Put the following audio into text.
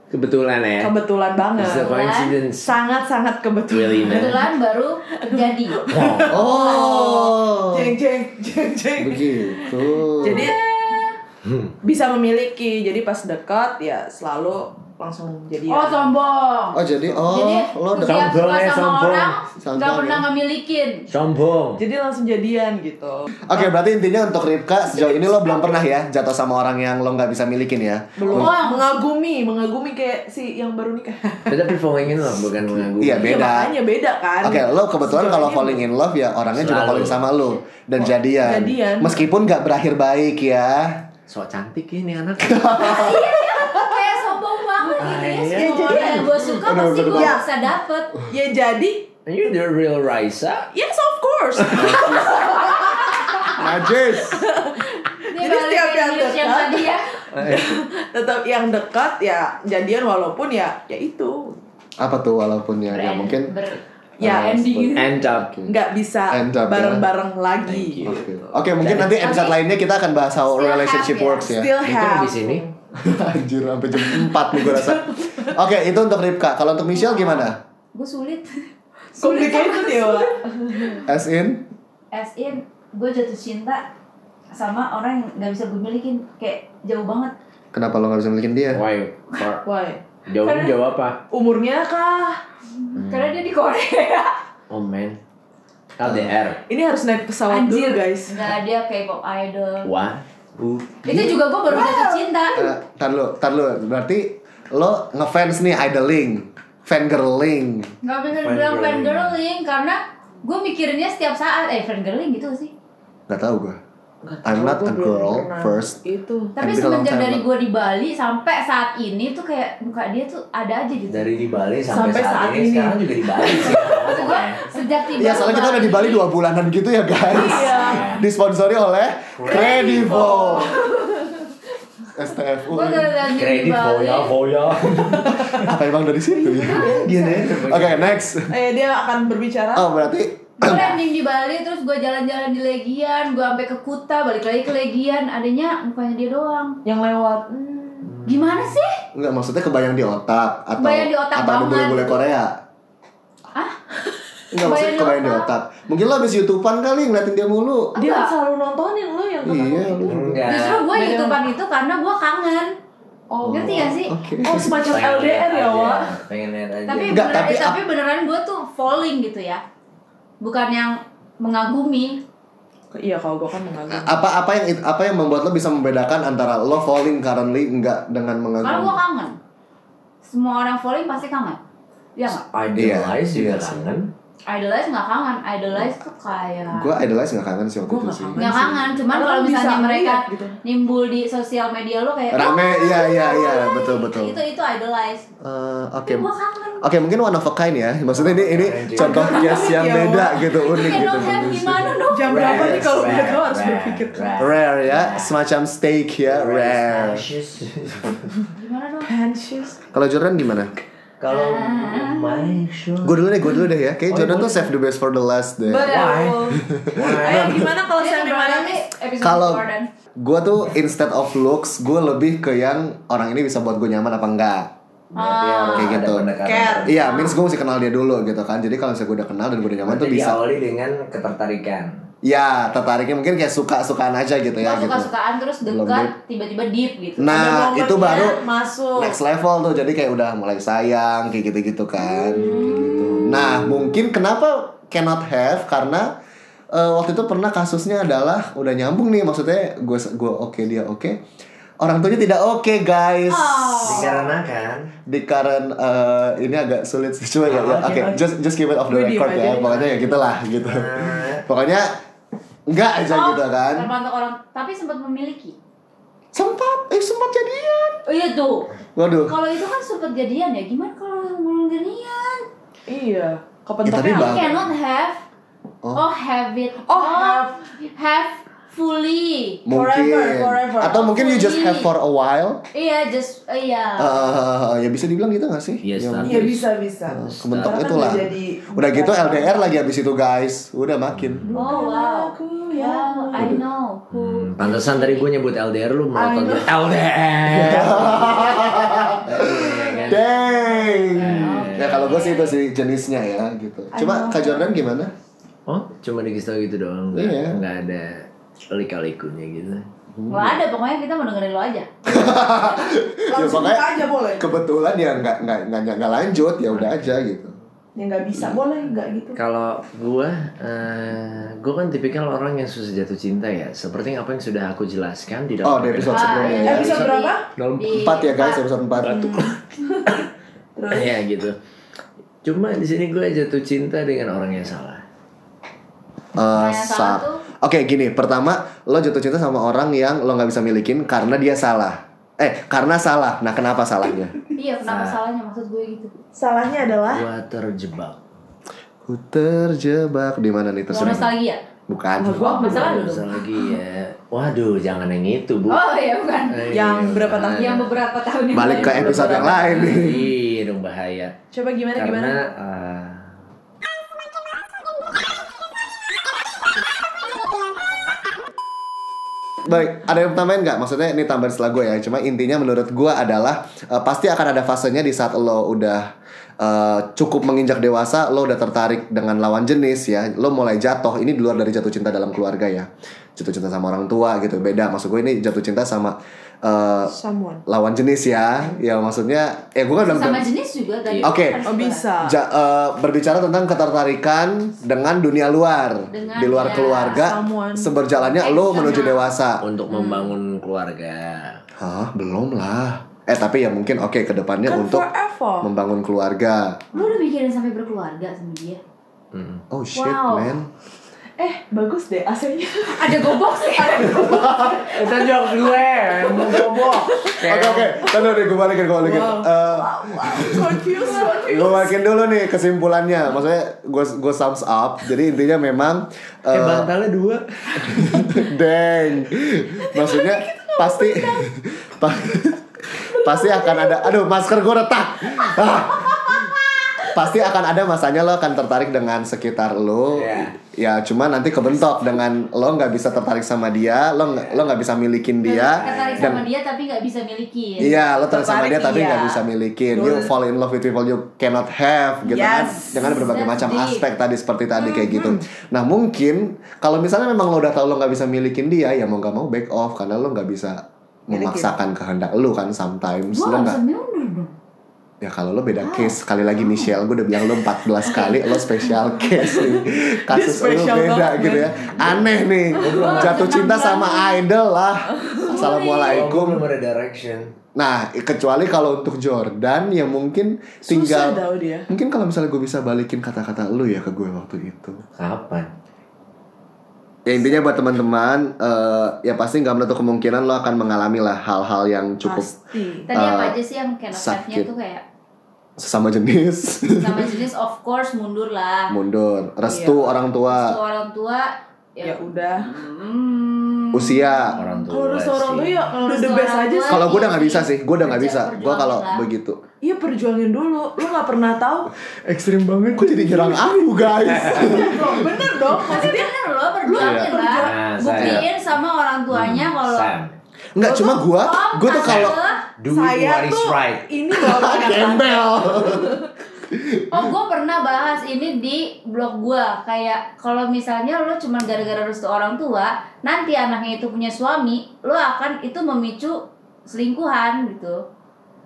Kebetulan ya. Eh. kebetulan It's a banget. coincidence. Sangat-sangat kebetulan. Really man. Kebetulan baru terjadi. Oh, Jeng jeng jeng jeng. begitu. Jadi bisa memiliki. Jadi pas dekat ya selalu langsung jadi. Oh sombong. Oh jadi oh Jadi lo udah tiap Sombong suka ya, sama sombong. orang Sombong nggak ya. pernah ngemilikin. Sombong. Jadi langsung jadian gitu. Oke berarti intinya untuk Ripka sejauh ini lo belum pernah ya jatuh sama orang yang lo nggak bisa milikin ya. Belum Wah. Oh, mengagumi, mengagumi kayak si yang baru nikah. Tapi falling in love bukan mengagumi. Iya, Iya, Ya, Beda. makanya beda kan. Oke lo kebetulan Sejauh kalau ini falling in love ya orangnya juga Selalu. falling sama lo dan jadian. jadian. Meskipun nggak berakhir baik ya. Sok cantik ya nih anak. Iya, Kayak sombong banget gitu ya. Ah, iya. Semua orang yang gue suka Aduh, pasti bener gue banget. bisa dapet. Ya jadi, Are you the real Raisa? yes of course. Najis. Ini Jadi balik setiap ke yang news yang dekat. tadi ya. Tetap yang dekat ya jadian walaupun ya ya itu Apa tuh walaupun ya, ya Brand mungkin. ber- Eh, Ya, ending. End up. nggak bisa End up, ya. bareng-bareng lagi. Gitu. Thank you. Oke, Oke, mungkin nanti episode Gitu. Tapi- lainnya kita akan bahas how Still relationship have ya. works ya. Still Mungkin have. di sini. Anjir, sampai jam 4 nih gue rasa. Oke, itu untuk Ripka. Kalau untuk Michelle gimana? Gue sulit. Complicated ya, Wak. As in? As in, gue jatuh cinta sama orang yang nggak bisa gue milikin kayak jauh banget. Kenapa lo gak bisa milikin dia? Eh, Why? Far- Why? Jauh jauh apa? Umurnya kah? Karena dia di Korea. Oh man. LDR. Ini harus naik pesawat dulu guys. Nggak dia K-pop idol. Wah. Uh. Itu juga gue baru jatuh cinta. Eh, tar lo, tar lo. Berarti lo ngefans nih idoling, fangirling. Nggak bisa Fan dibilang girling. fangirling karena gue mikirinnya setiap saat eh fangirling gitu nggak sih. Gak tau gue. I'm not a girl first. Itu. Tapi Fangirl long semenjak time dari ago. gue di Bali sampai saat ini tuh kayak muka dia tuh ada aja gitu. Dari di Bali sampai, Sampai saat, saat ini. ini, sekarang juga di Bali sih. Maksud gue sejak tiba Iya, soalnya kita udah di Bali dua bulanan gitu ya guys. Iya. Disponsori oleh Kredivo. STFU. Gue dari di Kredit Bali. voya voya. Apa emang dari situ Iya, ya? Gini. Oke, next. Eh dia akan berbicara. Oh, berarti Gue landing di Bali terus gue jalan-jalan di Legian, gue sampai ke Kuta, balik lagi ke Legian, adanya mukanya dia doang. Yang lewat. Gimana sih? Enggak, maksudnya kebayang di otak atau Kebayang di otak atau ada banget. bule-bule Korea. Hah? Enggak, maksudnya kebayang Kebayang di di otak. Mungkin lo habis youtubean kali ngeliatin dia mulu. Dia Enggak. selalu nontonin lu yang Iya, ketemu. lu. Enggak. Justru gue Beda. youtuber itu karena gue kangen. Oh. Ngerti gak sih? Oke. Oh semacam Pengen lihat LDR ya aja, Wak. Pengen lihat aja. Tapi Enggak, beneran, tapi eh, ap- tapi beneran gue tuh falling gitu ya. Bukan yang mengagumi. Iya kalau gue kan mengagumi. Apa apa yang it- apa yang membuat lo bisa membedakan antara lo falling currently enggak dengan Karena gue mengagumi? kangen. Semua orang falling pasti kangen. Iya gak? Idealize Iya, juga iya sih. kangen. Idolize gak kangen. Idolize tuh kayak... Gue idolize gak kangen sih waktu Gua itu nggak sih. kangen. Gak kangen. Cuman Orang kalau bisa misalnya mereka ngeliat gitu. nimbul di sosial media lo kayak... Rame, "Oh, iya iya iya, idolize." betul betul. Itu, itu idolize. Eh, Oke. Tapi gue kangen. Oke mungkin one of a kind ya Maksudnya ini ini Keren, contoh case yang Iya, beda gitu You Unik gitu cannot have bagus. gimana dong? Jam berapa nih kalau Rare, udah gue harus rare, berpikir. rare. Rare ya Semacam steak ya Rare Ah, Gimana dong? Anxious. Kalau Jordan gimana? Kalau ah, my show. Gue dulu deh, gue dulu deh ya Kayaknya Oh, Jordan iya, tuh save the best for the last deh Betul. Ayo gimana kalau Dia saya sebenarnya dimana nih episode Kalau Ya, Jordan. gue tuh instead of looks Gue lebih ke yang orang ini bisa buat gue nyaman apa enggak Berarti harus Kayak ya, ada gitu. pendekatan. Ah. Care. Iya, means gue mesti kenal dia dulu gitu kan Jadi kalau misalnya gue udah kenal dan gue udah nyaman tuh Berarti bisa diawali dengan ketertarikan. Ya, tertariknya mungkin kayak suka-sukaan aja gitu ya Gak gitu suka-sukaan terus Belum dekat, deep. tiba-tiba deep gitu. Ada Nah, momennya, itu baru masuk. next level tuh jadi kayak udah mulai sayang kayak gitu-gitu kan Kayak gitu. Hmm. nah mungkin kenapa cannot have karena eh, waktu itu pernah kasusnya adalah udah nyambung nih maksudnya gue gue oke dia oke orang tuanya tidak oke guys Oh. Dikarenakan dikarenakan eh, ini agak sulit sih cuma ya ya, oke just just keep it off the Gue Oh, iya. record ya diem aja deh. pokoknya ya gitulah gitu eh, pokoknya enggak aja Oh, gitu kan terpantau orang tapi sempat memiliki sempat eh sempat jadian oh iya tuh waduh kalau itu kan sempat jadian ya gimana kalau mau jadian Iya. Ya, tapi Kepentingan. Bang- cannot have Oh. oh, have it Oh, have. have fully mungkin forever, forever. atau mungkin you just have for a while iya just eh, iya Eh, ya bisa dibilang gitu gak sih Yes, Ya, lah. Iya bisa bisa. eh, kebentok Karena kan itulah nggak jadi- udah gitu LDR lagi abis itu guys udah makin Oh, wow. Aku ya. Wow, I know who Hmm, pantesan tadi gue nyebut LDR lu melotot gue LDR. dang ya kalau gue sih itu sih jenisnya ya gitu cuma kak Jordan gimana Oh, cuma dikasih tau gitu doang. Nggak, Iya. nggak ada lika-likunya gitu. Nggak ada, pokoknya kita mau dengerin lo aja Langsung Ya, makanya- buka aja boleh. kebetulan ya nggak nggak nggak nggak- nggak lanjut ya udah aja gitu Ya nggak bisa boleh nggak gitu. Kalau gue, eh gue kan tipikal orang yang susah jatuh cinta ya. Seperti apa yang sudah aku jelaskan di Oh, dalam di episode sebelumnya iya. ya. Episode berapa? Dalam- Di- empat ya guys episode empat Terus Iya gitu. Cuma di sini gue jatuh cinta dengan orang yang salah. Eh, Yang sa- salah tuh- Oke gini, pertama lo jatuh cinta sama orang yang lo nggak bisa milikin karena dia salah. Eh karena salah. Nah kenapa salahnya? Iya, kenapa Nah. salahnya maksud gue gitu salahnya adalah Gue terjebak. Ku terjebak di mana nih Lo terserah. nostalgia? Nah, Bukan. Oh, masalah dulu Dosa lagi ya. Waduh, jangan yang itu bu. Oh iya, bukan Eh, Yang berapa tahun? Yang beberapa tahun Nah. yang Balik ke lalu. episode yang lain nih. Iya dong bahaya. coba gimana gimana. Karena eh, Baik, ada yang tambahin nggak? Maksudnya ini tambahan setelah gue ya. Cuma intinya menurut gue adalah eh, pasti akan ada fasenya di saat lo udah eh, cukup menginjak dewasa, lo udah tertarik dengan lawan jenis ya. Lo mulai jatuh. Ini di luar dari jatuh cinta dalam keluarga ya. Jatuh cinta sama orang tua gitu. Beda. Maksud gue ini jatuh cinta sama eh, Someone. lawan jenis ya ya maksudnya ya gue kan bilang Sama jenis juga tadi Oke. Harus Oh bisa. ja- eh, berbicara tentang ketertarikan dengan dunia luar Dengan, di luar ya, keluarga someone seberjalannya lo external. menuju dewasa ah, untuk Hmm. membangun keluarga. hah belum lah eh tapi ya mungkin oke kedepannya Kan untuk forever. membangun keluarga Lu udah mikirin sampai berkeluarga sama dia? Hmm. oh shit Wow. man Eh bagus deh AC-nya. Ada gobok sih. Itu jok gue, eh. mau bobok. oke oke tunggu deh gue balikin gue balikin Wow. Eh, Confused. gue balikin dulu nih kesimpulannya maksudnya gue gue sums up jadi intinya memang Eh eh, bantalnya dua. Deng. Maksudnya pasti pa- pasti akan ada aduh masker gue retak. Ah. pasti akan ada masanya lo akan tertarik dengan sekitar lo. Iya. Ya cuma nanti kebentok dengan lo nggak bisa tertarik sama dia, lo nggak- lo nggak bisa milikin dia. Tertarik Dan- sama dia tapi nggak bisa milikin. Iya, lo tertarik sama Tertarik, dia tapi iya. nggak bisa milikin. You Betul. fall in love with people you cannot have, gitu kan? Yes. Dengan berbagai That's macam deep. aspek tadi seperti tadi kayak gitu. Nah mungkin kalau misalnya memang lo udah tahu lo nggak bisa milikin dia, ya mau nggak mau back off karena lo nggak bisa Milikin. memaksakan kehendak lo kan sometimes Gua lo nggak nggak bisa mundur dong. ya kalau lo beda case sekali lagi Michelle gue udah bilang lo 14 kali lo special case nih kasus lo Dia special beda banget, gitu ya aneh nih jatuh cinta sama idol lah assalamualaikum Gue ada direction. Nah, kecuali kalau untuk Jordan ya mungkin Susah tinggal tau dia. mungkin kalau misalnya gue bisa balikin kata-kata lu ya ke gue waktu itu. Kapan? Ya intinya buat teman-teman eh, ya pasti nggak menutup kemungkinan lo akan mengalami lah hal-hal yang cukup Pasti. Tadi apa Eh, aja sih yang cannot have-nya sakit. tuh kayak sesama jenis sama jenis of course mundur lah. mundur, restu Iya. orang tua, Terus orang tua Ya ya, udah. hmm, usia. Orang Kalau tua. harus orang tuh sih. ya Kalau udah the best seorang aja tua, sih. Kalau gue udah nggak iya bisa sih. sih, gue udah nggak Kerja- bisa. Gue kalau perjuangin lah. begitu Iya perjuangin dulu. Lu nggak pernah tahu. ekstrim banget. Gue jadi nyerang aku guys. Bener Iya dong. Maksudnya Bener loh, perjuangin lah. Nah, saya. Hmm, Buktiin sama orang tuanya kalau Sam, Nggak cuma gue, Om, gue tuh tante, kalau do saya what is tuh right. ini loh anak gembel. Oh, gue pernah bahas ini di blog gue kayak kalau misalnya lo cuma gara-gara restu orang tua, nanti anaknya itu punya suami, lo akan itu memicu selingkuhan gitu.